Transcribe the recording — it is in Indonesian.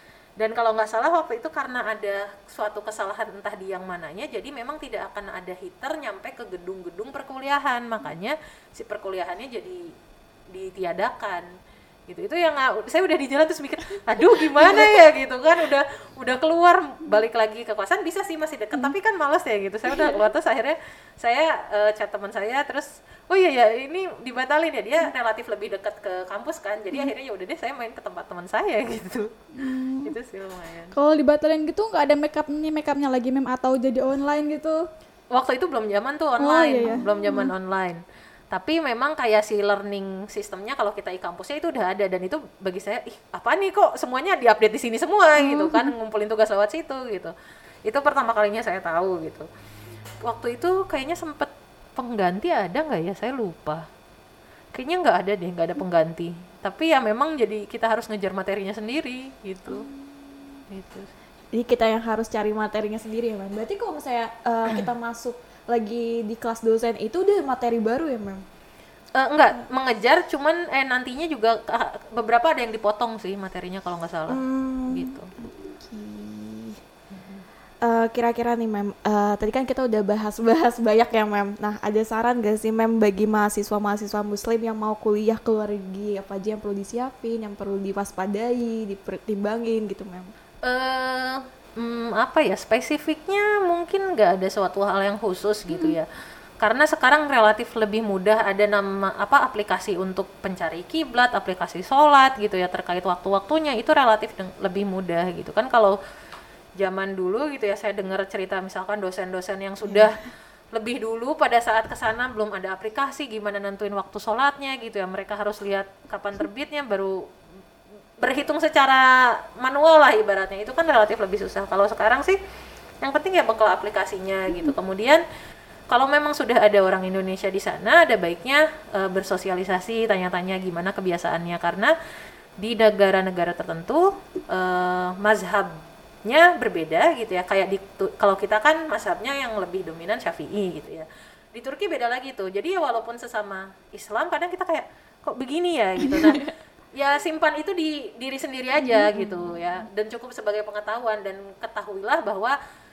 Dan kalau nggak salah waktu itu karena ada suatu kesalahan entah di yang mananya jadi memang tidak akan ada heater nyampe ke gedung-gedung perkuliahan. Makanya si perkuliahannya jadi ditiadakan gitu. Itu yang saya udah di jalan terus mikir aduh gimana ya? gitu kan. Udah udah keluar balik lagi ke kosan bisa sih masih deket tapi kan males ya gitu. Saya udah keluar terus akhirnya saya uh, chat teman saya terus oh iya ya ini dibatalin ya dia relatif lebih dekat ke kampus kan jadi akhirnya ya udah deh saya main ke tempat teman saya gitu. Itu sih lumayan. Kalau dibatalin gitu nggak ada makeupnya makeupnya lagi mem atau jadi online gitu? waktu itu belum zaman tuh online iya, iya. belum zaman online tapi memang kayak si learning sistemnya kalau kita di kampusnya itu udah ada. Dan itu bagi saya ih apa nih kok semuanya diupdate di sini semua? Gitu kan ngumpulin tugas lewat situ gitu. Itu pertama kalinya saya tahu gitu. Waktu itu kayaknya sempet pengganti ada nggak ya? Saya lupa. Kayaknya nggak ada deh nggak ada pengganti. Tapi ya memang jadi kita harus ngejar materinya sendiri gitu. Gitu. Jadi kita yang harus cari materinya sendiri ya. Berarti kalau misalnya uh, kita masuk lagi di kelas dosen itu udah materi baru ya, Mem? Eh, enggak mengejar cuman eh nantinya juga beberapa ada yang dipotong sih materinya kalau nggak salah Hmm. gitu Eh, kira-kira nih mem, eh, tadi kan kita udah bahas-bahas banyak ya mem. Nah ada saran gak sih mem bagi mahasiswa-mahasiswa muslim yang mau kuliah ke luar negeri apa aja yang perlu disiapin, yang perlu diwaspadai, dipertimbangin gitu mem? eh hmm, apa ya spesifiknya mungkin nggak ada suatu hal yang khusus gitu ya. Karena sekarang relatif lebih mudah ada nama apa aplikasi untuk pencari kiblat aplikasi sholat gitu ya terkait waktu-waktunya itu relatif lebih mudah gitu. Kan kalau zaman dulu gitu ya saya dengar cerita misalkan dosen-dosen yang sudah lebih dulu pada saat ke sana belum ada aplikasi gimana nentuin waktu sholatnya gitu ya. Mereka harus lihat kapan terbitnya baru berhitung secara manual lah ibaratnya. Itu kan relatif lebih susah. Kalau sekarang sih yang penting ya bekal aplikasinya gitu. Kemudian kalau memang sudah ada orang Indonesia di sana ada baiknya eh, bersosialisasi tanya-tanya gimana kebiasaannya. Karena di negara-negara tertentu eh, mazhabnya berbeda gitu ya. Kayak di kalau kita kan mazhabnya yang lebih dominan syafi'i gitu ya. Di Turki beda lagi tuh. Jadi ya walaupun sesama Islam kadang kita kayak kok begini ya? gitu. Nah ya simpan itu di diri sendiri aja gitu ya. Dan cukup sebagai pengetahuan dan ketahuilah bahwa